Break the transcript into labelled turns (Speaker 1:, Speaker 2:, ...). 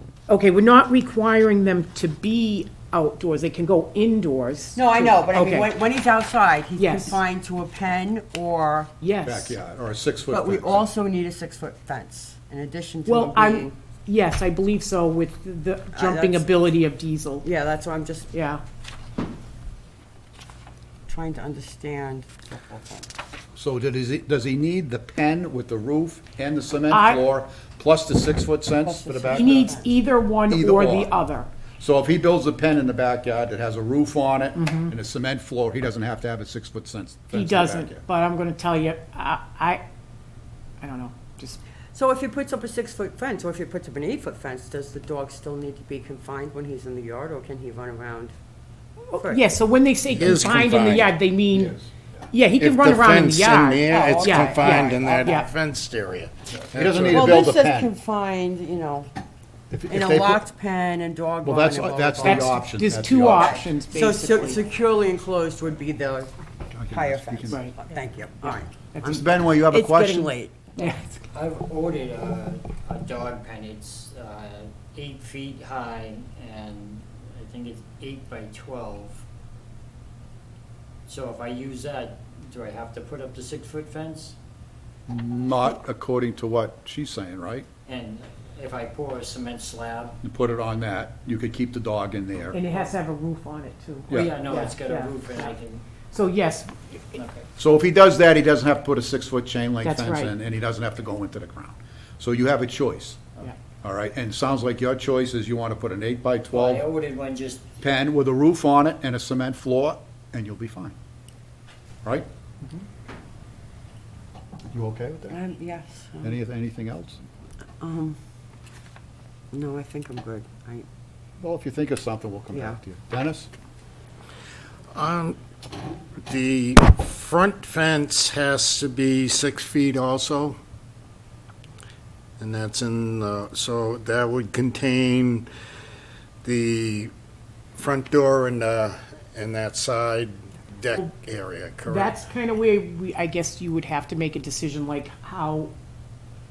Speaker 1: Okay, we're not requiring them to be outdoors, they can go indoors.
Speaker 2: No, I know, but I mean,
Speaker 1: Okay.
Speaker 2: when, when he's outside, he's
Speaker 1: Yes.
Speaker 2: confined to a pen or,
Speaker 1: Yes.
Speaker 3: backyard, or a six-foot
Speaker 2: but
Speaker 3: fence.
Speaker 2: we also need a six-foot fence in addition to
Speaker 1: Well,
Speaker 2: him
Speaker 1: I,
Speaker 2: being.
Speaker 1: yes, I believe so with the jumping
Speaker 2: Ah, that's-
Speaker 1: ability of Diesel,
Speaker 2: Yeah, that's why I'm just
Speaker 1: yeah.
Speaker 2: trying to understand the whole thing.
Speaker 3: So did he, does he need the pen with the roof and the cement
Speaker 1: I-
Speaker 3: floor, plus the six-foot fence for the
Speaker 1: He
Speaker 3: backyard?
Speaker 1: needs either one
Speaker 3: Uh, Either
Speaker 1: or the
Speaker 3: or.
Speaker 1: other.
Speaker 3: So if he builds a pen in the backyard that has a roof on it and a cement floor, he doesn't have to have a six-foot fence. fence
Speaker 1: Mm-hmm.
Speaker 3: in
Speaker 1: He
Speaker 3: the backyard.
Speaker 1: doesn't, but I'm gonna tell you, I, I, I don't know, just,
Speaker 2: So if he puts up a six-foot fence, or if he puts up an eight-foot fence, does the dog still need to be confined when he's in the yard, or can he run around? free?
Speaker 1: yeah, so when they say
Speaker 4: Is
Speaker 1: confined in the
Speaker 4: confined,
Speaker 1: yard, they mean,
Speaker 3: yes,
Speaker 1: yeah, he can run around in the yard.
Speaker 4: If the fence in there,
Speaker 2: Oh,
Speaker 4: it's
Speaker 2: yeah,
Speaker 4: confined
Speaker 2: yeah,
Speaker 4: in
Speaker 1: yeah.
Speaker 4: that fenced area.
Speaker 3: He doesn't need to
Speaker 2: Well,
Speaker 3: build
Speaker 2: this
Speaker 3: a
Speaker 2: says
Speaker 3: pen.
Speaker 2: confined, you know,
Speaker 3: If- if
Speaker 2: in a
Speaker 3: they put-
Speaker 2: locked pen and dog
Speaker 3: Well,
Speaker 2: barn
Speaker 3: that's-
Speaker 2: and blah,
Speaker 3: that's
Speaker 2: blah,
Speaker 3: the
Speaker 2: blah.
Speaker 1: That's-
Speaker 3: option,
Speaker 1: There's
Speaker 3: that's
Speaker 1: two
Speaker 3: the option.
Speaker 1: options,
Speaker 2: So se-
Speaker 1: basically.
Speaker 2: securely enclosed would be the higher fence.
Speaker 1: Right.
Speaker 2: Thank you, all right.
Speaker 3: Mr. Benway, you have a
Speaker 2: It's getting
Speaker 3: question?
Speaker 2: late.
Speaker 1: Yeah, it's-
Speaker 5: I've ordered a, a dog pen, it's, uh, eight feet high and I think it's eight by twelve. So if I use that, do I have to put up the six foot fence?
Speaker 3: Not according to what she's saying, right?
Speaker 5: And if I pour a cement slab?
Speaker 3: You put it on that, you could keep the dog in there.
Speaker 1: And it has to have a roof on it too.
Speaker 5: Oh,
Speaker 3: Yeah.
Speaker 5: yeah, no, it's got
Speaker 1: Yeah.
Speaker 5: a roof and I can,
Speaker 1: So yes,
Speaker 5: okay.
Speaker 3: So if he does that, he doesn't have to put a six-foot chain link
Speaker 1: That's
Speaker 3: fence
Speaker 1: right.
Speaker 3: in, and he doesn't have to go into the ground. So you have a choice,
Speaker 1: yeah.
Speaker 3: all right? And it sounds like your choice is you want to put an eight by
Speaker 5: I
Speaker 3: twelve
Speaker 5: ordered one just,
Speaker 3: pen with a roof on it and a cement floor, and you'll be fine, right? You okay with that?
Speaker 2: Um, Yes, um,
Speaker 3: Any, anything else?
Speaker 2: no, I think I'm good. I,
Speaker 3: Well, if you think of something, we'll come
Speaker 2: Yeah.
Speaker 3: back to you. Dennis?
Speaker 4: Um, The front fence has to be six feet also. And that's in, the- so that would contain the front door and, uh, and that side deck area, correct?
Speaker 1: That's kind of where we, I guess you would have to make a decision like how,